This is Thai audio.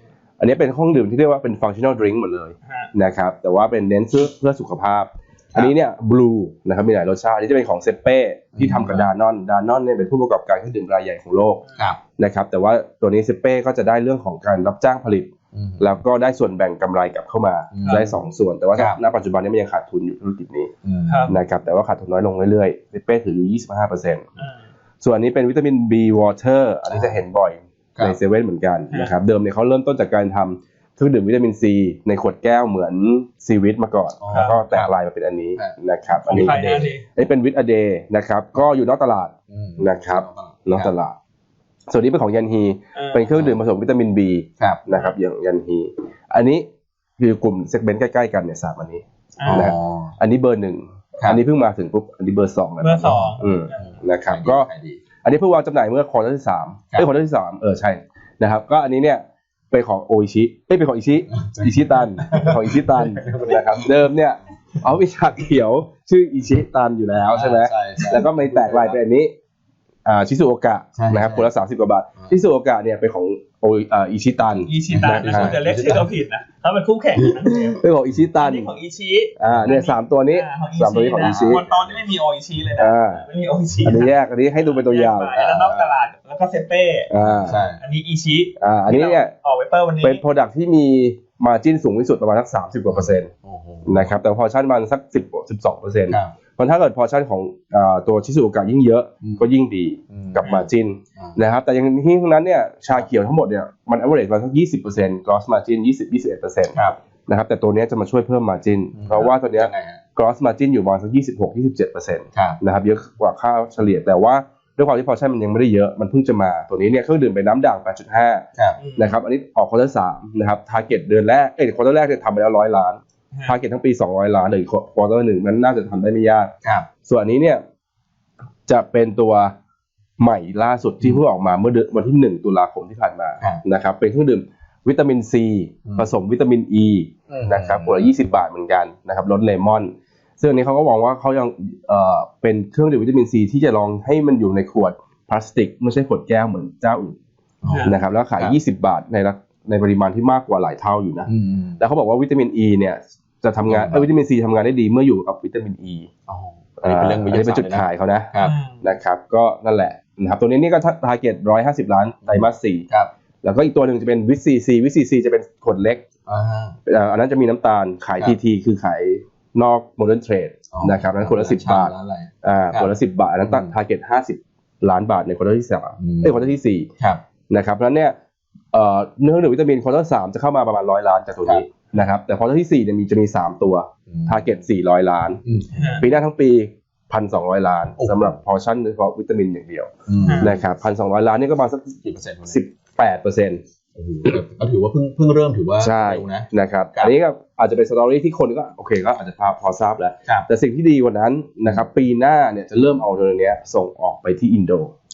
อันนี้เป็นเครื่องดื่มที่เรียกว่าเป็น functional drink หมดเลยฮะนะครับแต่ว่าเป็นเน้นเพื่อเพื่อสุขภาพ อันนี้เนี่ยบลูนะครับมีหลายรสชาติอันนี้จะเป็นของเซเป้ที่ทำกับดานอนดานอนเนี่ยเป็นผู้ประกอบการเครื่องดื่มรายใหญ่ของโลกครับ นะครับแต่ว่าตัวนี้เซเป้ก็จะได้เรื่องของการรับจ้างผลิตอืมแล้วก็ได้ส่วนแบ่งกำไรกลับเข้ามาอืมได้สองส่วน แต่ว่าครับ ณปัจจุบันนี้มันยังขาดทุนอยู่ธุรกิจนี้อืมครับ นะครับแต่ว่าขาดทุนน้อยลงเรื่อยๆเซเป้ถืออยู่25%อ่า ส่วนอันนี้เป็นวิตามิน B water อันนี้จะเห็นบ่อย ครับ ในเซเว่นเหมือนกันครับนะครับ เดิมเนี่ยเขาเริ่มต้นจากการทำ เครื่องดื่มวิตามินซีในขวดแก้วเหมือนซีวิตมาก่อน อ๋อแล้วก็แตกลายมาเป็นอันนี้ครับ นะครับขอัอนงนี้ใครนะนี่อันนี้เป็นวิตอเดย์นะครับ ก็อยู่นอกตลาดอืมนะครับ นอกตลาด ส่วนนี้เป็นของยันฮี เป็นเครื่องดื่มผสมวิตามิน B ครับ นะครับอย่างยันฮี อันนี้คือกลุ่มเซกเมนต์ใกล้ๆกันเนี่ยสามอันนี้อ่านะ อันนี้เบอร์หนึ่ง ครับ อันนี้เพิ่งมาถึงปุ๊บ อันนี้เบอร์สองแล้วเบอร์สองอืมนะครับขายดีก็ ขายดีอันนี้เพิ่งวางจำหน่ายเมื่อควอเตอร์ที่สามครับเอ้ยควอเตอร์ที่สามเออใช่นะครับ ก็อันนี้เนี่ย เป็นของโออิชิเอ้ยเป็นของอิชิอิชิตันของอิชิตันนะครับเดิมเนี่ยเอาวิชาเขียวชื่ออิชิตันอยู่แล้วใช่ไหมใช่ใช่แล้วก็ไม่แตกลายเป็นอันนี้อ่า ชิซุโอกะใช่ นะครับใช่คนละสามสิบกว่าบาทอ่าชิซุโอกะเนี่ยเป็นของโออ่าอิชิตัน อีชิตันนะคุณจะเรียกชื่อเขาผิดนะเขาเป็นคู่แข่งนะเป็นของอิชิตัอันนนี้ของอีชิอ่าเนี่ยสามตัวนี้อ่าของอีสามตัวนี้ชิของนะอิชิคนตอนนี้ไม่มีโออิชิเลยนะอ่าไม่มีโออิชิอันนี้แยกอันนี้ให้ดูเป็นตัวอย่างแยกไปแล้วนอกตลาดแล้วก็เซเป้อ่าใช่ อันนี้อีชิอ่าอันนี้เนี่ยออกเวเปอร์วันนี้เป็นโปรดักที่มีมาจิ้นสูงที่สุดประมาณสักสามสิบกว่าเปอร์เซ็นต์โอ้โหนะครับแต่พอชั่นมันสักสิบสิบสองเปอร์เซ็นต์ครับ เพราะถ้าเกิดพอชั่นของอ่าตัวชิซุโอกะยิ่งเยอะอืมก็ยิ่งดีอืมกับมาจิ้นอ่านะครับแต่อย่างที่ทั้งนั้นเนี่ยชาเขียวทั้งหมดเนี่ยมัน average มาสักยี่สิบเปอร์เซ็นต์ gross margin ยี่สิบยี่สิบเอ็ดเปอร์เซ็นต์ครับนะครับแต่ตัวเนี้ยจะมาช่วยเพิ่ม margin อืมเพราะว่าตัวเนี้ยยังไงฮะ gross margin อยู่ประมาณสักยี่สิบหกยี่สิบเจ็ดเปอร์เซ็นต์ครับนะครับเยอะกว่าค่าเฉลี่ยแต่ว่าด้วยความที่พอชั่นมันยังไม่ได้เยอะ มันเพิ่งจะมา ตัวนี้เนี่ยเครื่องดื่มเป็นน้ำด่าง 8.5ครับนะครับ อันนี้ออกควอเตอร์สามนะครับ ทาร์เก็ตเดือนแรก เอ้ยควอเตอร์แรกเนี่ยทำไปแล้วร้อยล้าน ทาร์เก็ตทั้งปี 200 ล้านเลยควอเตอร์หนึ่งนั้นน่าจะทำได้ไม่ยากครับ ส่วนอันนี้เนี่ยจะเป็นตัวใหม่ล่าสุดที่เพิ่งออกมาเมื่อเดือนวันที่ 1 ตุลาคมที่ผ่านมาครับนะครับเป็นเครื่องดื่มวิตามินซีอืมผสมวิตามินอ e, ีนะครับขวดละ20บาทเหมือนกันนะครับรสเลมอน ซึ่งอันนี้เขาก็มองว่าเขายังเอ่อเป็นเครื่องดื่มวิตามินซีที่จะลองให้มันอยู่ในขวดพลาสติก ไม่ใช่ขวดแก้วเหมือนเจ้าอื่นอ๋อนะครับแล้วขายครับ20 บาทในราในปริมาณที่มากกว่าหลายเท่าอยู่นะอืมอืมแล้วเขาบอกว่าวิตามินอ e ีเนี่ย จะทำงานอืมเอ้ยวิตามินซีทำงานได้ดีเมื่ออยู่กับวิตามินอ e. ีอ๋ออันนี้เป็นเรื่องวิทนี้ยาเป็นศาสตจุดร์เลยนะขายเขานะ ครับ นะครับก็นั่นแหละนะครับตัวนี้นี่ก็ทาร์เก็ต150 ล้านไตรมาสสี่ครับแล้วก็อีกตัวหนึ่งจะเป็นวิตซีซีวิตซีซีจะเป็นขวดเล็กอ่า เอ่ออันนั้นจะมีน้ำตาลขายครับทีทีคือขายนอกโมเดิร์นเทรดอ๋อนะครับนั้นขวดละสิบบาทร้นอะไร อ่าครับขวดละสิบบาทอันนั้นตั้งอืม ทาร์เก็ตห้าสิบล้านบาทในควอเตอร์ที่สามอืมเอ้ยควอเตอร์ที่สี่ครับ นะครับเพราะฉะนั้นเนี่ยเอ่อเนื้อหนึ่งวิตามินควอเตอร์สามจะเข้ามาประมาณร้อยล้านจากตัวนี้ นะครับ แต่ควอเตอร์ที่สี่เนี่ยมีจะมีสามตัวอืมทาร์เก็ตสี่ร้อยล้านอืมปีหน้าทั้งปีพันสองร้อยล้านโอ้โหสำหรับพอชั่นเฉพาะวิตามินอย่างเดียวอืมนะครับพันสองร้อยล้านนี่ก็ประมาณสักกี่เปอร์เซ็นต์วะสิเนี่ยบแปดเปอร์เซ็นต์โอ้โหก็ถือว่าเพิ่งเพิ่งเริ่มถือว่าใช่เร็วนะนะครับครับอันนี้ก็อาจจะเป็นสตอรี่ที่คนก็โอเคก็อาจจะพอพอทราบแล้วครับแต่สิ่งที่ดีกว่านั้นนะครับปีหน้าเนี่ยจะเริ่มเอาตัวเนี้ยส่งออกไปที่อินโด